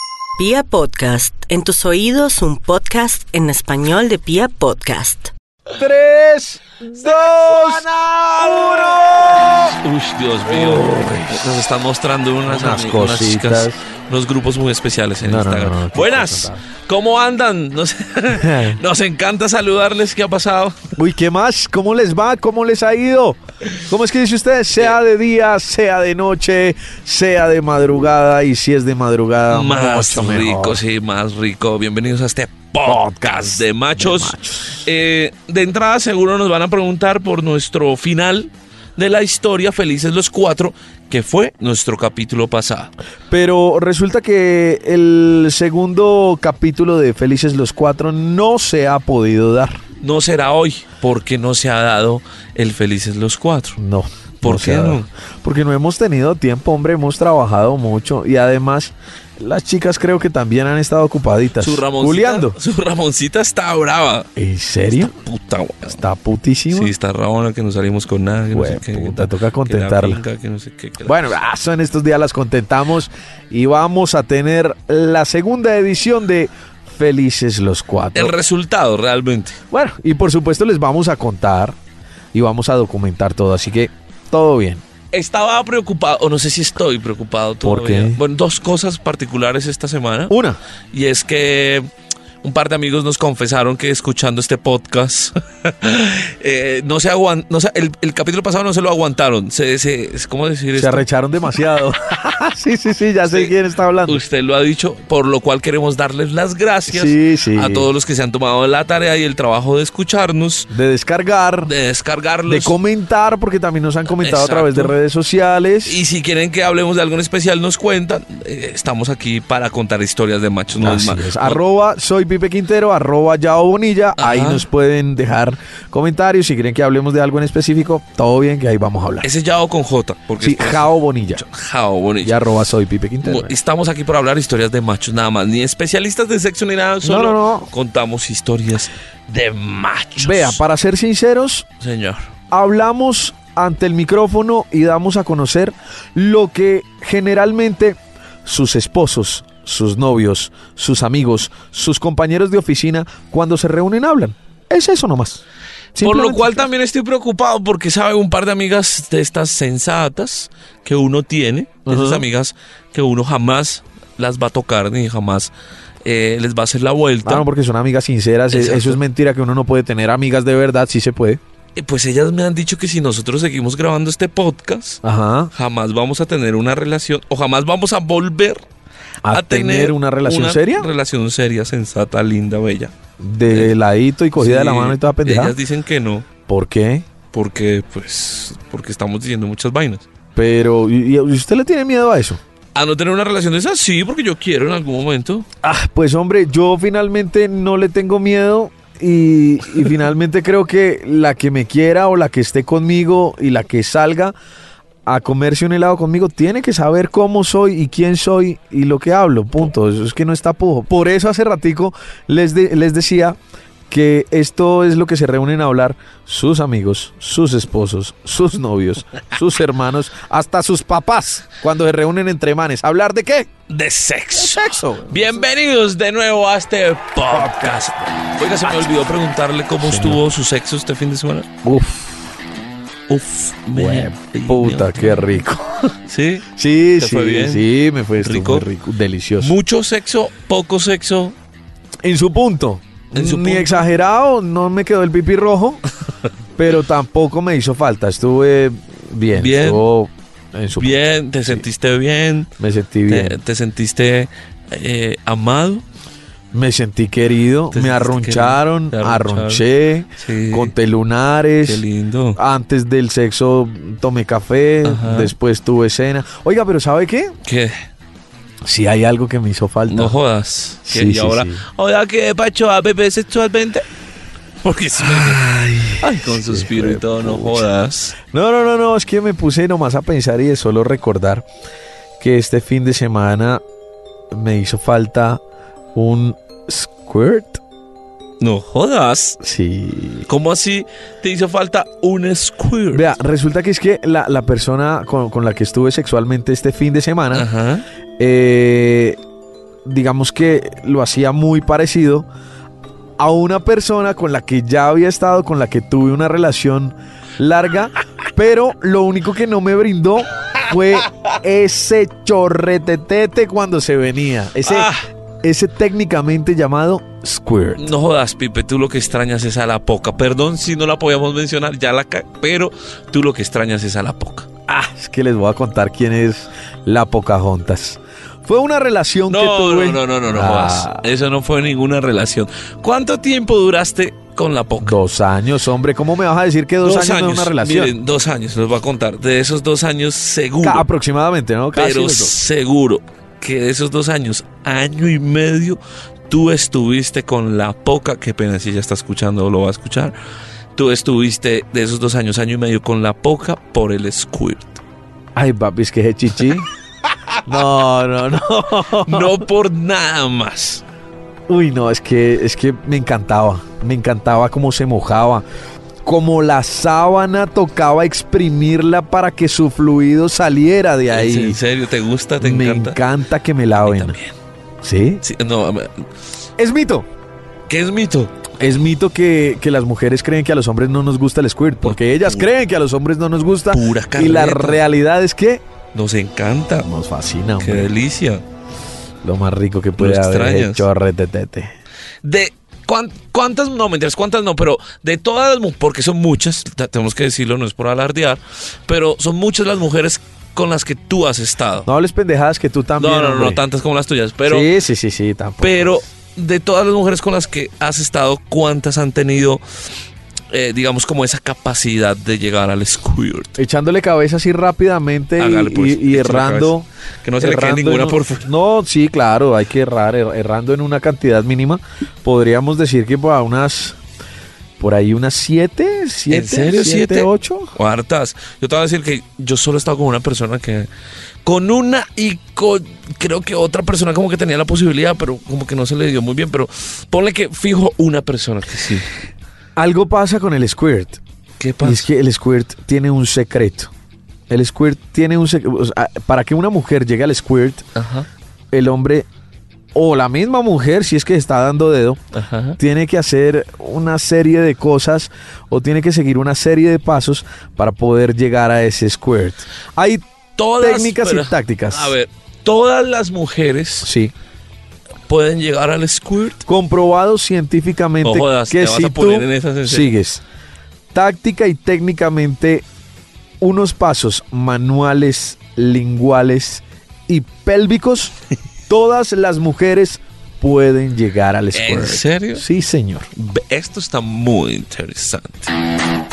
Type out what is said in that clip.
Pia Podcast, en tus oídos un podcast en español de Pia Podcast. Tres, dos, uno. Uy, Dios mío. Nos están mostrando unas, Unas ami- cositas. chicas, unos grupos muy especiales en No, no, Instagram. no, no, qué Buenas, cosa tan- ¿cómo andan? Nos, nos encanta saludarles. ¿Qué ha pasado? Uy, ¿qué más? ¿Cómo les va? ¿Cómo les ha ido? ¿Cómo es que dice usted? Sea de día, sea de noche, sea de madrugada y si es de madrugada, más mucho rico, mejor. sí, más rico. Bienvenidos a este podcast de machos. Eh, De, entrada, seguro nos van a preguntar por nuestro final de la historia Felices los Cuatro, que fue nuestro capítulo pasado. Pero resulta que el segundo capítulo de Felices los Cuatro no se ha podido dar. No será hoy, porque no se ha dado el Felices los Cuatro. No. ¿Por no qué se ha dado. no? Porque no hemos tenido tiempo, hombre, hemos trabajado mucho y además las chicas creo que también han estado ocupaditas. Su Ramoncita, Juliando. su Ramoncita está brava. ¿En serio? Puta, weón. Está putísimo. Sí, está rabona que no salimos con nada. Que no sé Güey, qué, que puta, ta- toca que la contentarla. finca, que no sé qué, que la- Bueno, ah, son estos días las contentamos y vamos a tener la segunda edición de Felices los Cuatro. El resultado, realmente. Bueno, y por supuesto les vamos a contar y vamos a documentar todo, así que todo bien. Estaba preocupado, o no sé si estoy preocupado ¿Por todavía. qué? Uh. Bueno, dos cosas particulares esta semana. Una, Y es que un par de amigos nos confesaron que escuchando este podcast, eh, no se aguan- no se- el, el capítulo pasado no se lo aguantaron. Se, se, ¿Cómo decir se esto? arrecharon demasiado. sí, sí, sí, ya sé Sí. quién está hablando. Usted lo ha dicho, por lo cual queremos darles las gracias Sí, sí. a todos los que se han tomado la tarea y el trabajo de escucharnos, De descargar, de descargarlos. de comentar, porque también nos han comentado a través de Exacto. redes sociales. y si quieren que hablemos de algo en especial, nos cuentan. Eh, estamos aquí para contar historias de machos. No Así ma- es. no- Arroba soy Pipe Quintero, arroba Yao Bonilla. Ajá. Ahí nos pueden dejar comentarios. Si quieren que hablemos de algo en específico, todo bien, que ahí vamos a hablar. Ese es Yao con J. Porque Sí, es- Jao Bonilla. Jao, bonito. Y arroba soy Pipe Quintero. Bu- Estamos aquí para hablar historias de machos nada más, ni especialistas de sexo ni nada, solo no, no. contamos historias de machos. Vea, para ser sinceros, señor. hablamos ante el micrófono y damos a conocer lo que generalmente sus esposos, sus novios, sus amigos, sus compañeros de oficina, cuando se reúnen hablan. Es eso nomás. Por lo Simplemente. cual también estoy preocupado porque sabe un par de amigas de estas sensatas que uno tiene, esas Ajá. amigas que uno jamás las va a tocar ni jamás eh, les va a hacer la vuelta. Ah, no, porque son amigas sinceras. e- Exacto. Eso es mentira que uno no puede tener amigas de verdad. Sí se puede. Eh, Pues ellas me han dicho que si nosotros seguimos grabando este podcast, Ajá. jamás vamos a tener una relación o jamás vamos a volver A, tener, una relación seria Relación seria, sensata, linda, bella. de ladito y cogida de la Sí, mano y toda pendejada. Ellas dicen que no, ¿Por qué? porque pues porque estamos diciendo muchas vainas. Pero ¿y, y usted le tiene miedo a eso? A no tener una relación de esas, sí, porque yo quiero en algún momento. Ah, pues hombre, yo finalmente no le tengo miedo y, y finalmente creo que la que me quiera o la que esté conmigo y la que salga a comerse un helado conmigo tiene que saber cómo soy y quién soy y lo que hablo, punto. Eso es que no está pujo. Por eso hace ratico les, de- les decía que esto es lo que se reúnen a hablar sus amigos, sus esposos, sus novios, sus hermanos, hasta sus papás cuando se reúnen entre manes. ¿Hablar de qué? De De sexo. sexo. Bienvenidos de nuevo a este podcast. Oiga, se me olvidó preguntarle cómo estuvo su sexo este fin de semana. Uf, Uf, güey, me- puta, qué rico. Sí. Sí, ¿Te sí, fue bien? sí, me fue estuvo ¿Rico? muy rico, delicioso. Mucho sexo, poco sexo. en su punto. En su Ni punto. exagerado, no me quedó el pipí rojo, pero tampoco me hizo falta. Estuve bien. Bien. estuvo en su Bien, te sentiste bien. punto. Me sentí bien. Te, te sentiste eh, amado. me sentí querido. Te me sentiste arroncharon, querido, te arroncharon. arronché, Sí. conté lunares. Qué lindo. Antes del sexo tomé café, Ajá. después tuve cena. Oiga, pero ¿sabe qué? Que Si hay algo que me hizo falta. no jodas. Que Ah. Sí, y sí, ahora, sí. ahora que Pacho a Pepe sexualmente. Porque si ay, con suspiro y todo, no jodas. No, no, no, no, es que me puse nomás a pensar y de solo recordar que este fin de semana me hizo falta un squirt. No jodas. Sí. ¿Cómo así te hizo falta un squirt? Vea, resulta que es que la, la persona con, con la que estuve sexualmente este fin de semana, Ajá. eh, digamos que lo hacía muy parecido a una persona con la que ya había estado, con la que tuve una relación larga, pero lo único que no me brindó fue ese chorretetete cuando se venía. Ese, Ah, ese técnicamente llamado squirt. no jodas, Pipe, tú lo que extrañas es a la poca. Perdón si no la podíamos mencionar, ya la ca- pero tú lo que extrañas es a la poca. Ah, es que les voy a contar quién es la Pocahontas. Fue una relación que No, tuve. no, no, no, no, no jodas. Ah, Eso no fue ninguna relación. ¿Cuánto tiempo duraste con la poca? Dos años, hombre. ¿Cómo me vas a decir que dos, años, no es una relación? Miren, dos años, les voy a contar. De esos dos años, seguro. Ca- aproximadamente, ¿no? Casi pero los dos. seguro que de esos dos años, año y medio, tú estuviste con la poca, qué pena si ya está escuchando o lo va a escuchar, tú estuviste de esos dos años, año y medio con la poca por el squirt. Ay, papi, es que es chichi. No, no, no. No por nada más. Uy, no, es que, es que me encantaba. Me encantaba cómo se mojaba. Como la sábana tocaba exprimirla para que su fluido saliera de ¿Es ¿En ahí. serio? ¿Te gusta? ¿Te me encanta? encanta que me A mí laven. también. ¿Sí? Sí, no, Es mito. ¿Qué es mito? Es mito que, que las mujeres creen que a los hombres no nos gusta el squirt, porque ellas creen que a los hombres no nos gusta. Pura Y la carreta. realidad es que Nos encanta. nos fascina, Qué hombre. delicia. Lo más rico que puede haber extrañas. hecho retetete. De cuán- cuántas, no mentiras, cuántas no, pero de todas las mu- porque son muchas, ta- tenemos que decirlo, no es por alardear, pero son muchas las mujeres con las que tú has estado. No hables pendejadas que tú también. no, no, no, hombre. tantas como las tuyas, pero, sí, sí, sí, sí, tampoco. pero de todas las mujeres con las que has estado, ¿cuántas han tenido, eh, digamos, como esa capacidad de llegar al squirt? Echándole cabeza así rápidamente y- Hágale, pues, Este, y, y échale errando. Que no se le quede errando ninguna en un- por fuera. No, sí, claro, hay que errar, er- errando en una cantidad mínima. Podríamos decir que por unas. Por ahí unas siete, siete, siete, serio, siete? ocho. Cuartas. Yo te voy a decir que yo solo he estado con una persona que. Con una y con. Creo que otra persona como que tenía la posibilidad, pero como que no se le dio muy bien. Pero ponle que fijo una persona que sí. Algo pasa con el squirt. ¿Qué Y es pasa? que el squirt tiene un secreto. El squirt tiene un secreto. para que una mujer llegue al squirt, Ajá, el hombre o la misma mujer, si es que está dando dedo, ajá. tiene que hacer una serie de cosas o tiene que seguir una serie de pasos para poder llegar a ese squirt. Hay Todas. técnicas pero- y tácticas. A ver, todas las mujeres Sí. pueden llegar al squirt. Comprobado científicamente No jodas, que te vas si a poner tú en esas en serio. sigues táctica y técnicamente unos pasos manuales, linguales y pélvicos, todas las mujeres pueden llegar al squirt. ¿En serio? Sí, señor. Ve, Esto está muy interesante.